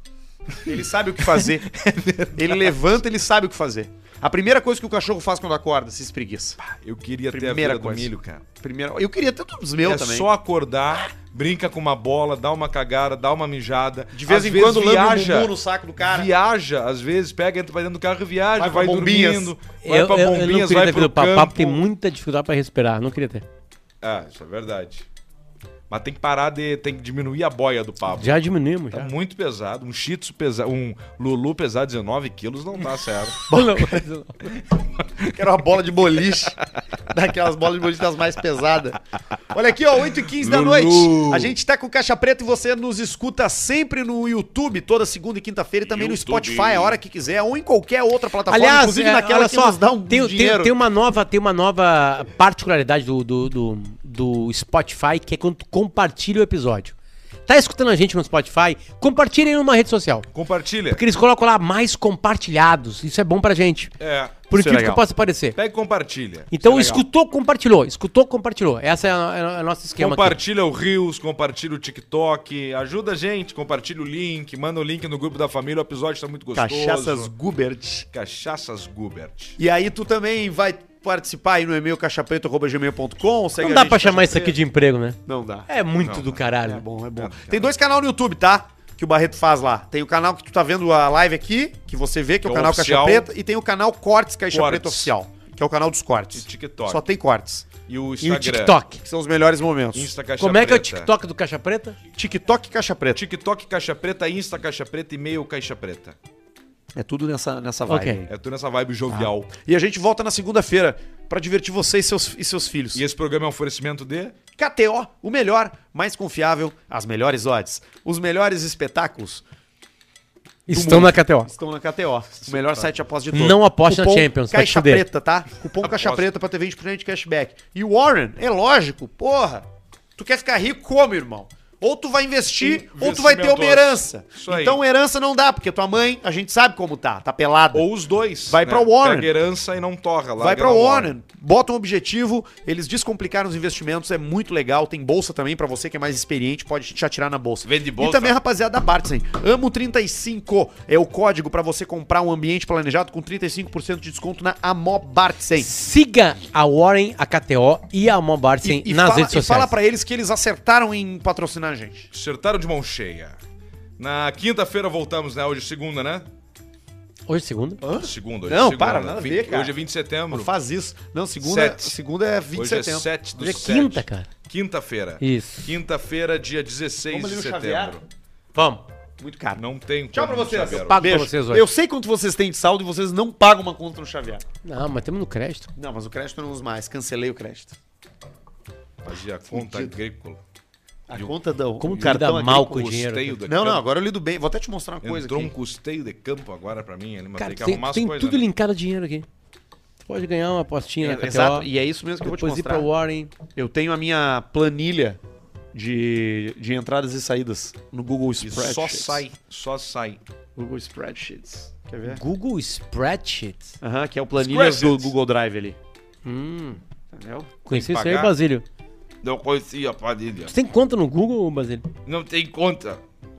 Ele sabe o que fazer. É ele levanta, ele sabe o que fazer. A primeira coisa que o cachorro faz quando acorda, se espreguiça. Eu queria ter a Primeira vida coisa. do milho, cara. Primeira... Eu queria ter todos os meus é também. só acordar, brinca com uma bola, dá uma cagada, dá uma mijada. De vez Às em quando lambe o viaja, bumbum no saco do cara. Viaja, às vezes pega, entra pra dentro do carro e viaja, Vai pra vai, Bombinhas. dormindo, vai Eu, pra eu, eu não bombinhas, queria vai ter pro filho campo. papo, tem muita dificuldade pra respirar. Não queria ter. Ah, isso é verdade. Mas tem que parar de... tem que diminuir a boia do papo. Já diminuímos, Tá já. muito pesado, um shih tzu pesado, um lulu pesar 19 quilos não tá certo. Não, Quero uma bola de boliche. Daquelas bolas de boliche das mais pesadas. Olha aqui, ó, 8 e 15 da noite. A gente tá com Caixa Preta e você nos escuta sempre no YouTube, toda segunda e quinta-feira, e também no Spotify, a hora que quiser, ou em qualquer outra plataforma, Aliás, Tá inclusive é, naquela olha que só, nos dá um tem, tem- dinheiro. tem uma nova, tem uma nova particularidade do, do, do, do Spotify que é quando tu compartilha o episódio. tá escutando a gente no Spotify, compartilhem numa rede social. Compartilha. Porque eles colocam lá mais compartilhados. Isso é bom pra gente. É. Por isso é incrível que legal. possa parecer. Pega e compartilha. Então, Isso é legal. escutou, compartilhou. Escutou, compartilhou. Essa é a, é a nosso esquema aqui. Compartilha o Rios, compartilha o TikTok, ajuda a gente, compartilha o link, manda o link no grupo da família, o episódio tá muito gostoso. Cachaças Gubert. Cachaças Gubert. E aí tu também vai participar aí no e-mail cachapreto.gmail.com. segue Não a dá gente, pra chamar isso Caixa aqui de emprego, né? Preta. Não dá. É muito do caralho. É bom, é bom. Tem dois canal no YouTube, tá? Que o Barreto faz lá. Tem o canal que tu tá vendo a live aqui, que você vê, que é o Que é o canal oficial. Caixa Preta, e tem o canal Cortes Caixa Cortes. Preta Oficial, que é o canal dos cortes. E TikTok. Só tem cortes. E o E Instagram. o TikTok. Que são os melhores momentos. Insta Caixa Como é que é o Preta. TikTok do Caixa Preta? TikTok Caixa Preta. TikTok Caixa Preta, Insta Caixa Preta, e-mail Caixa Preta. É tudo nessa, nessa vibe. Ok. É tudo nessa vibe jovial. E a gente volta na segunda-feira pra divertir você e seus, e seus filhos. E esse programa é um oferecimento de... KTO, o melhor, mais confiável, as melhores odds, os melhores espetáculos Estão na KTO. estão na KTO. O melhor site de aposta de todos. Não aposte na Cupom Champions, vai te Caixa fuder. Preta, tá? Cupom Caixa Preta pra TV 20% de cashback. E Warren, é lógico, porra. Tu quer ficar rico como, irmão? Ou tu vai investir, ou tu vai ter uma Investimentos. herança. Isso aí. Então herança não dá, porque tua mãe, a gente sabe como tá, tá pelada. Ou os dois. né? Vai pra Warner. Pega herança e não torra. Vai larga pra na Warner, bota um objetivo, eles descomplicaram os investimentos, é muito legal. Tem bolsa também pra você que é mais experiente, pode te atirar na bolsa. Vende E bolsa. também a rapaziada da Bartzen. Amo 35 é o código pra você comprar um ambiente planejado com 35% de desconto na Amo Bartzen. Siga a Warren, a KTO e a Mobartsen nas fala, redes e fala sociais. pra eles que eles acertaram em patrocinar a gente. Acertaram de mão cheia. Na quinta-feira voltamos, né? Hoje é segunda, né? Hoje é segunda? Segunda. Hoje é Não, segunda, para, nada a Vinte- ver, cara. Hoje é 20 de Não setembro. faz isso. Não, segunda, Sete. segunda é 20 de Hoje é setembro. 7 do Hoje é 7. quinta, cara. Quinta-feira. Isso. Quinta-feira, dia 16 de setembro. Vamos. Muito caro. Não tem Tchau como pra vocês. saber. Pago pra vocês hoje. Eu sei quanto vocês têm de saldo e vocês não pagam uma conta no Xavier. Não, mas temos no crédito. Não, mas o crédito eu não uso mais. Cancelei o crédito. Fazia conta agrícola. A conta da Como o tu lida mal com o dinheiro? Custeio do Não, não, agora eu lido bem. Vou até te mostrar uma coisa Entrou um aqui. custeio de campo agora pra mim. Ele mas Cara, tem que tem, arrumar as tem coisas. tudo né? linkado a dinheiro aqui. Tu pode ganhar uma apostinha na É, KTO. exato, e é isso mesmo que eu vou te Depois ir mostrar. pra Warren. Eu tenho a minha planilha de, de entradas e saídas no Google E Spreadsheets. só sai, só sai. Google Spreadsheets. Quer ver? Google Spreadsheet. Aham, que é o planilha do Spreadsheets. Google Drive ali. Hum. Entendeu? Conheci Tem que isso aí, pagar. Basílio. Não conhecia a planilha. Tu tem conta no Google, Basílio? Não tem conta.